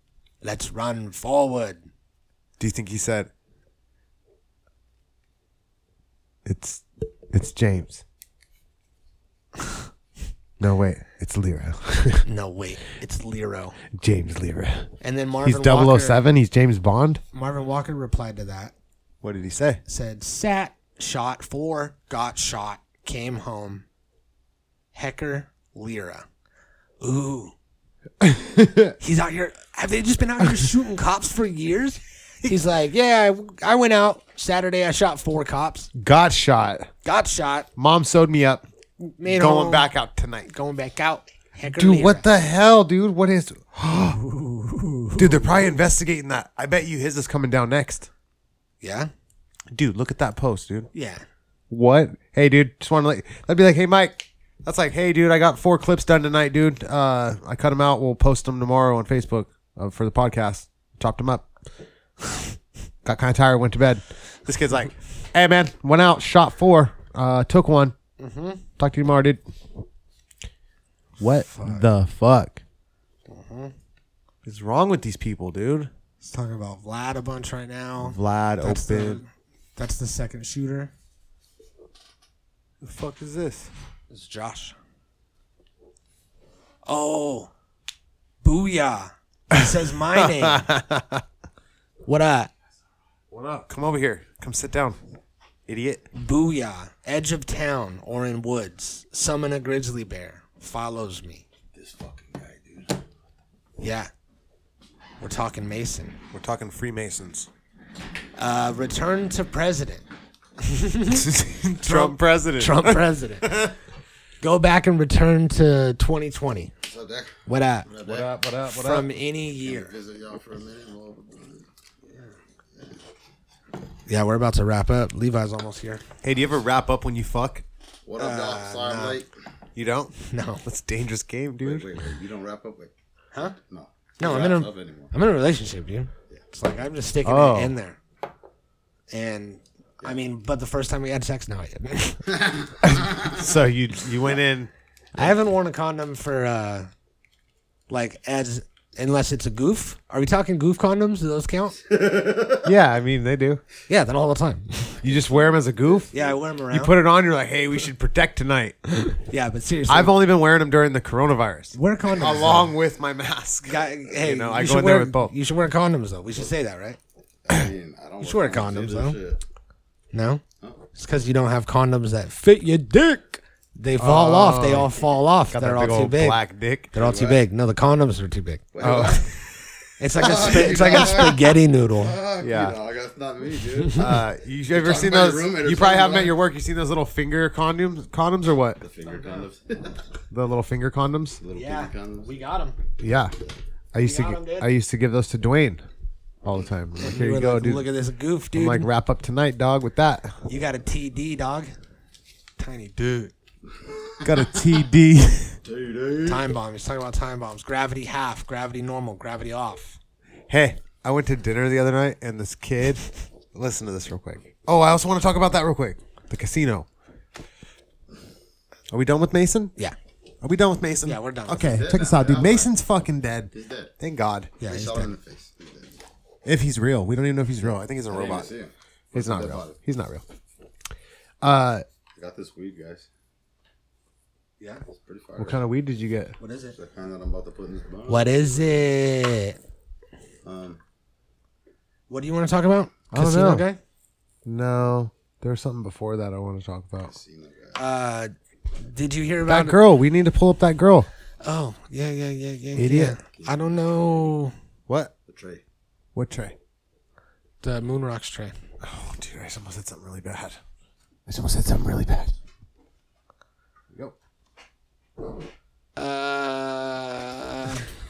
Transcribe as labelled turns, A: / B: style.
A: Let's run forward.
B: Do you think he said It's it's James. no wait, it's Lira.
A: No, wait, it's Lero.
B: James Lira.
A: And then Marvin
B: He's 007,
A: Walker.
B: he's James Bond.
A: Marvin Walker replied to that.
B: What did he say?
A: Said sat shot four got shot came home. Hecker Lira. Ooh. He's out here. Have they just been out here shooting cops for years? He's like, yeah, I, I went out Saturday. I shot four cops.
B: Got shot.
A: Got shot.
B: Mom sewed me up.
A: Made
B: going
A: home,
B: back out tonight.
A: Going back out. Hecker
B: Dude,
A: Lira.
B: what the hell, dude? What is Dude, they're probably investigating that. I bet you his is coming down next.
A: Yeah.
B: Dude, look at that post, dude.
A: Yeah.
B: What? Hey, dude, just want to like that'd be like, hey, Mike. That's like, hey, dude, I got four clips done tonight, dude. Uh, I cut them out. We'll post them tomorrow on Facebook uh, for the podcast. Chopped them up. got kind of tired. Went to bed. This kid's like, hey, man, went out, shot four, uh, took one. Talk to you tomorrow, dude. What the fuck? What's wrong with these people, dude?
A: Let's talk about Vlad a bunch right now.
B: Vlad
A: That's the,
B: open.
A: that's the second shooter.
B: The fuck is this?
A: It's Josh. Oh, booyah! He says my name. what up?
B: What up? Come over here. Come sit down, idiot.
A: Booyah! Edge of town or in woods, summon a grizzly bear. Follows me. This fucking guy, dude. Yeah, we're talking Mason.
B: We're talking Freemasons.
A: Uh, return to president.
B: Trump, president.
A: Trump president. Go back and return to 2020.
C: So that
A: What up?
C: what up?
B: What up? What up?
A: From any year.
C: Visit y'all for a minute. Well,
A: Yeah, we're about to wrap up. Levi's almost here.
B: Hey, do you ever wrap up when you fuck?
C: what up, Doc? Sorry, I'm late.
B: You don't? No. That's a dangerous game, dude.
C: Wait, wait, wait. You don't wrap up with? Huh? No.
A: No,
C: You
A: I'm in
C: don't
A: a-
C: wrap up anymore.
A: I'm in a relationship, dude. It's like I'm just sticking
B: Oh.
A: it in there. And I mean, but the first time we had sex, no, I didn't.
B: So you you went in.
A: I haven't worn a condom for uh like as unless it's a goof. Are we talking goof condoms? Do those count?
B: Yeah, I mean they do.
A: Yeah, then all the time.
B: You just wear them as a goof.
A: Yeah, I wear them around.
B: You put it on. You're like, hey, we should protect tonight.
A: yeah, but seriously,
B: I've only been wearing them during the coronavirus,
A: wear condoms.
B: along with my mask.
A: though. Guy, hey,
B: you know, I
A: you
B: go
A: should
B: in there
A: wear-
B: with both.
A: You should wear condoms though. We should say that, right?
C: I mean, I don't.
A: should wear condoms, though.
C: Shit.
A: No, it's because you don't have condoms that fit your dick. They fall off. They all fall off.
B: Got
A: They're
B: that
A: all
B: big
A: too
B: old
A: Oh. big.
B: black dick.
A: They're all too big. No, the condoms are too big.
C: Wait, oh,
A: It's like a sp- it's like a spaghetti noodle.
B: Yeah.
A: Ah.
C: yeah. You know, that's not me, dude.
B: Uh, you you ever
C: talking
B: seen
C: about your
B: those?
C: roommate or
B: You probably
C: something,
B: haven't at
C: right?
B: your work. You seen those little finger condoms, condoms or what?
C: Finger condoms. Little
B: The little finger condoms.
C: finger condoms.
A: got him.
B: Yeah, I used
A: got
B: to
A: 'em,
B: gi-
A: dude.
B: I used to give those to Dwayne all the time. I'm like, here you go, dude.
A: Look at this goof, dude.
B: I'm like wrap up tonight, dog. With that,
A: you got a TD, dog. Tiny dude.
B: got a TD.
A: Time bomb. He's talking about time bombs. Gravity half, gravity normal, gravity off.
B: hey, I went to dinner the other night, and this kid. Listen to this real quick. Oh, I also want to talk about that real quick. The casino. Are we done with Mason?
A: Yeah.
B: Are we done with Mason?
A: Yeah, we're done with
B: Okay, check this out, dude. Mason's fucking dead.
C: He's dead.
B: Thank God.
A: Yeah,
C: They
A: he's
C: shot him in
A: dead.
C: the face. He's dead.
B: If he's real, we don't even know if he's real. I think he's a
C: I didn't even
B: robot.
C: see him.
B: He's not
C: Dead
B: real.
C: body.
B: He's not real. Uh,
C: I got this weed, guys.
A: Yeah.
C: It's pretty fire.
B: What kind of weed did you get?
A: What is it?
C: The kind that I'm about to put in this bone.
A: What is it?
C: Um,
A: What do you want to talk about?
B: I don't
A: Casino
B: know.
A: guy?
B: No, there was something before that I want to talk about.
C: seen that guy.
A: Uh, did you hear about
B: That girl. We need to pull up that girl.
A: Oh, yeah, yeah, yeah, yeah.
B: Idiot.
A: yeah. I don't know
B: What?
C: The tray.
B: What tray?
A: the moon rocks tray.
B: Oh, dude, I just almost said something really bad.
A: I almost said something really bad. Uh,